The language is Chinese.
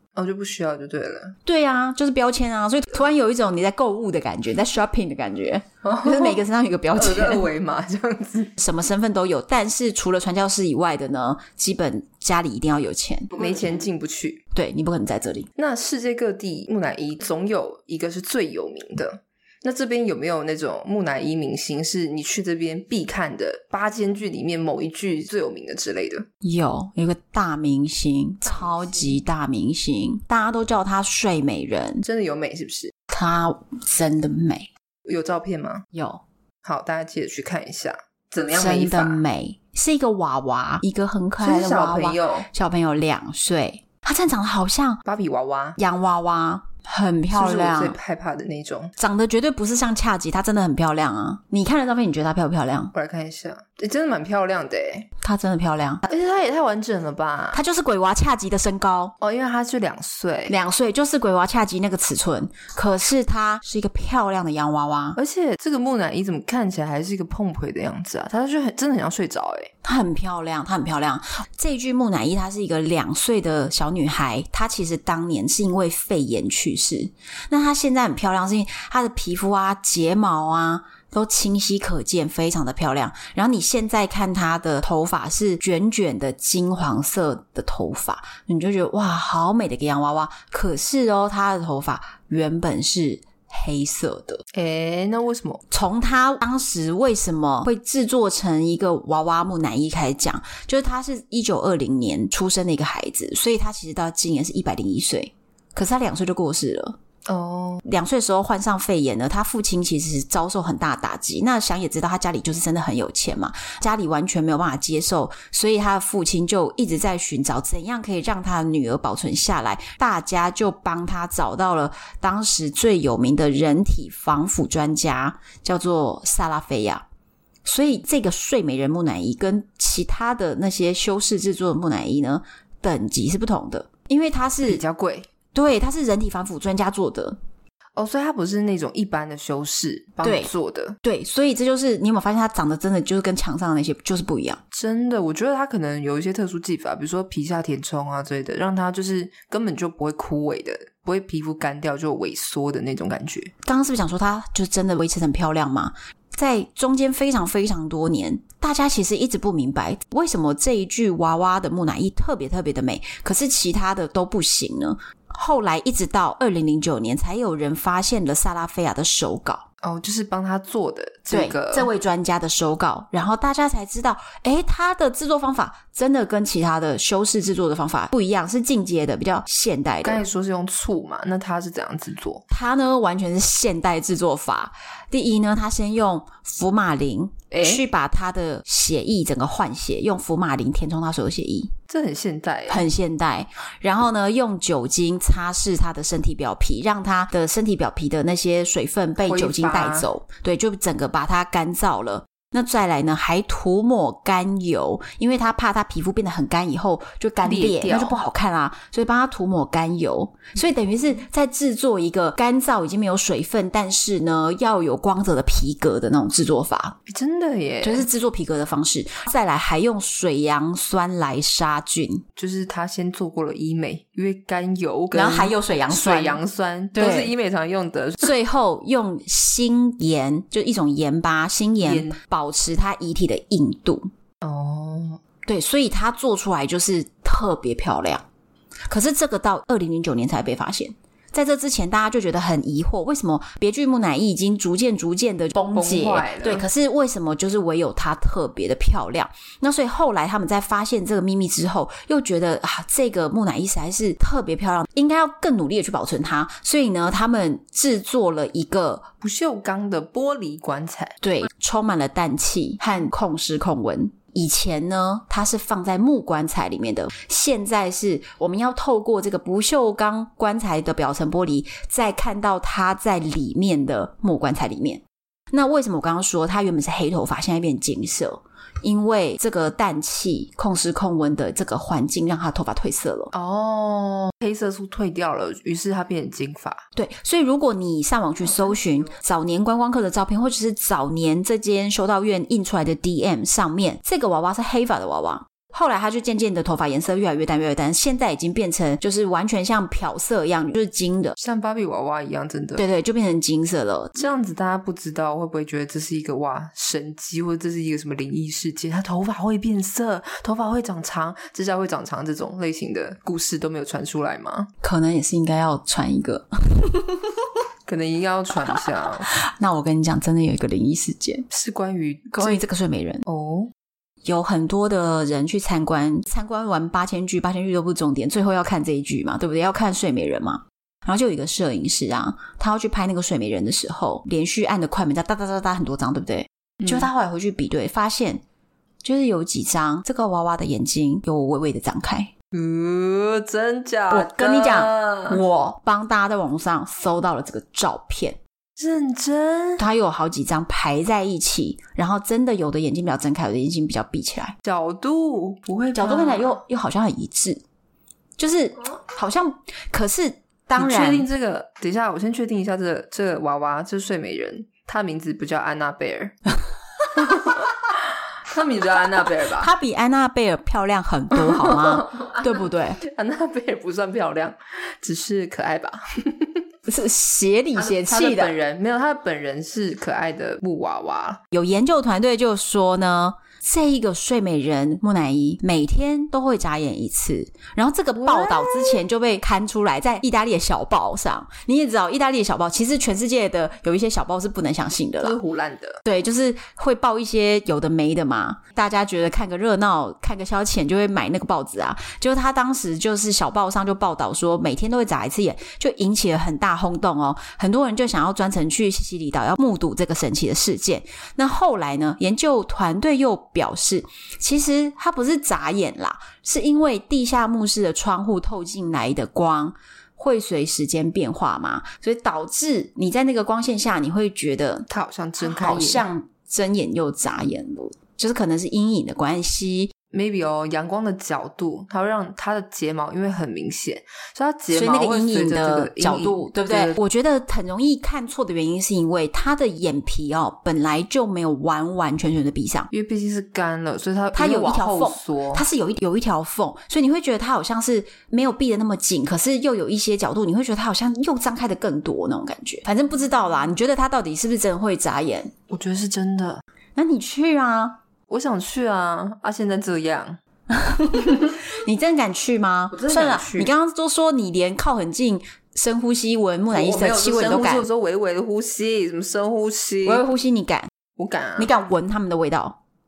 哦，就不需要就对了。对啊，就是标签啊，所以突然有一种你在购物的感觉，在 shopping 的感 觉， 就是每个身上有一个标有个二签，维码这样子，什么身份都有。但是除了传教士以外的呢，基本家里一定要有钱，没钱进不去。对你不可能在这里。那世界各地木乃伊总有一个是最有名的。那这边有没有那种木乃伊明星是你去这边必看的八间剧里面某一剧最有名的之类的？有有个大明星，超级大明星，大家都叫她睡美人，真的有美是不是？她真的美，有照片吗？有好，大家记得去看一下，怎么样美真的法？美，是一个娃娃，一个很可所爱以的是娃小娃朋，友小朋友两岁，她真的长得好像芭比娃娃，洋娃娃，很漂是不是我亮。最害怕的那种。长得绝对不是像恰吉，她真的很漂亮啊！你看了照片，你觉得她漂不漂亮？我来看一下，诶真的蛮漂亮的诶她真的漂亮，而且她也太完整了吧？她就是鬼娃恰吉的身高，哦，因为她是两岁，两岁就是鬼娃恰吉那个尺寸，可是她是一个漂亮的洋娃娃，而且这个木乃伊怎么看起来还是一个碰腿的样子啊？她就很真的很像睡着诶她很漂亮，她很漂亮。这一具木乃伊，她是一个两岁的小女孩，她其实当年是因为肺炎去世，那她现在很漂亮，是因为她的皮肤啊、睫毛啊。都清晰可见，非常的漂亮。然后你现在看她的头发是卷卷的金黄色的头发，你就觉得哇，好美的一个洋娃娃。可是哦，她的头发原本是黑色的，诶那为什么？从他当时为什么会制作成一个娃娃木乃伊开始讲，就是他是一九二零年出生的一个孩子，所以他其实到今年是一百零一岁，可是他两岁就过世了。哦，两岁的时候患上肺炎呢，他父亲其实遭受很大的打击。那想也知道，他家里就是真的很有钱嘛，家里完全没有办法接受，所以他的父亲就一直在寻找怎样可以让他的女儿保存下来。大家就帮他找到了当时最有名的人体防腐专家，叫做萨拉菲亚。所以这个睡美人木乃伊跟其他的那些修饰制作的木乃伊呢，等级是不同的，因为它比是较贵对它是人体防腐专家做的，哦，所以它不是那种一般的修饰帮对你做的。对，所以这就是你有没有发现它长得真的就是跟墙上的那些就是不一样？真的，我觉得它可能有一些特殊技法，比如说皮下填充啊之类的，让它就是根本就不会枯萎的，不会皮肤干掉就萎缩的那种感觉。刚刚是不是讲说它就真的维持得很漂亮嘛？在中间非常非常多年，大家其实一直不明白为什么这一具娃娃的木乃伊特别特别的美，可是其他的都不行呢？后来一直到二零零九年，才有人发现了萨拉菲亚的手稿。哦，就是帮他做的对这个这位专家的手稿，然后大家才知道，诶，他的制作方法真的跟其他的修饰制作的方法不一样，是进阶的，比较现代的。刚才说是用醋嘛，那他是怎样制作？它呢完全是现代制作法。第一呢，它先用福马林诶去把它的血液整个换血，用福马林填充它所有血液，这很现代耶，很现代。然后呢，用酒精擦拭它的身体表皮，让它的身体表皮的那些水分被挥酒精带发走，对，就整个把它干燥了。那再来呢，还涂抹甘油，因为他怕他皮肤变得很干以后就干裂裂，掉那就不好看啦、所以帮他涂抹甘油，所以等于是在制作一个干燥已经没有水分，但是呢要有光泽的皮革的那种制作法，真的耶，就是制作皮革的方式。再来还用水杨酸来杀菌，就是他先做过了医美，因为甘油跟然后还有水杨酸，水杨酸对都是医美常用的。最后用锌盐，就一种盐巴，锌盐盐保持它遗体的硬度。哦，对，所以它做出来就是特别漂亮。可是这个到二零零九年才被发现，在这之前，大家就觉得很疑惑，为什么别具木乃伊已经逐渐逐渐的崩解崩坏了对，可是为什么就是唯有它特别的漂亮？那所以后来他们在发现这个秘密之后，又觉得啊，这个木乃伊实在是特别漂亮，应该要更努力的去保存它。所以呢，他们制作了一个不锈钢的玻璃棺材，对，充满了氮气和控湿控温。以前呢，它是放在木棺材里面的，现在是我们要透过这个不锈钢棺材的表层玻璃，再看到它在里面的木棺材里面。那为什么我刚刚说它原本是黑头发，现在变金色？因为这个氮气控湿控温的这个环境，让它头发褪色了。哦，黑色素退掉了，于是它变成金发。对，所以如果你上网去搜寻早年观光客的照片，或者是早年这间修道院印出来的 DM 上面，这个娃娃是黑发的娃娃。后来他就渐渐的头发颜色越来越淡，越来越淡，现在已经变成就是完全像漂色一样，就是金的。像芭比娃娃一样，真的。对对，就变成金色了。这样子大家不知道会不会觉得这是一个哇神机，或者这是一个什么灵异事件？他头发会变色，头发会长长，指甲会长长，这种类型的故事都没有传出来吗？可能也是应该要传一个。 可能应该要传一下哦，那我跟你讲，真的有一个灵异事件，是关于关于这个睡美人。哦，有很多的人去参观，参观完八千句，八千句都不是重点，最后要看这一句嘛，对不对？要看睡美人嘛。然后就有一个摄影师啊，他要去拍那个睡美人的时候，连续按的快门，这样哒哒哒哒很多张，对不对？嗯就他后来回去比对，发现就是有几张这个娃娃的眼睛有微微的张开。嗯，呃，真假的？我跟你讲嗯我帮大家在网络上搜到了这个照片，认真它有好几张排在一起，然后真的有的眼睛比较睁开，有的眼睛比较闭起来。角度不会吧角度看起来又又好像很一致，就是好像，可是当你确然定这个？等一下，我先确定一下这个这个娃娃，这睡美人，她的名字不叫安娜贝 尔，她名字叫安娜贝尔吧？她比安娜贝尔漂亮很多， 好吗？对不对？安娜贝尔不算漂亮，只是可爱吧？是邪里邪她气本人没有，她的本人是可爱的木娃娃，有研究团队就说呢，这一个睡美人木乃伊每天都会眨眼一次。然后这个报道之前就被刊出来在意大利的小报上。你也知道，意大利的小报其实全世界的有一些小报是不能相信的都啦是。胡乱的。对，就是会报一些有的没的嘛，大家觉得看个热闹、看个消遣，就会买那个报纸啊。就是他当时就是小报上就报道说，每天都会眨一次眼，就引起了很大轰动哦。很多人就想要专程去西西里岛，要目睹这个神奇的事件。那后来呢，研究团队又表示，其实它不是眨眼啦，是因为地下墓室的窗户透进来的光。会随时间变化嘛，所以导致你在那个光线下，你会觉得她好像睁开好眼像睁眼又眨眼了，就是可能是阴影的关系， maybe 哦，阳光的角度，它会让她的睫毛因为很明显，所以她所以睫毛那会阴随影着这的个阴角影度，对不对对？我觉得很容易看错的原因是因为他的眼皮哦本来就没有完完全全的闭上，因为毕竟是干了，所以它它有一往条后缝缩，它是有一有一条缝，所以你会觉得它好像是没有闭的那么紧，可是又有一些角度，你会觉得它好像又张开的更多那种感觉。反正不知道啦，你觉得它到底是不是真的会眨眼？我觉得是真的。那你去啊，我想去啊，啊，现在这样，你真的敢去吗？我真的算了敢，去你刚刚都说你连靠很近、深呼吸、闻木乃伊的气味你都我没敢有说深呼吸我，说微微的呼吸，什么深呼吸，微微呼吸你敢？我敢、啊，你敢闻他们的味道？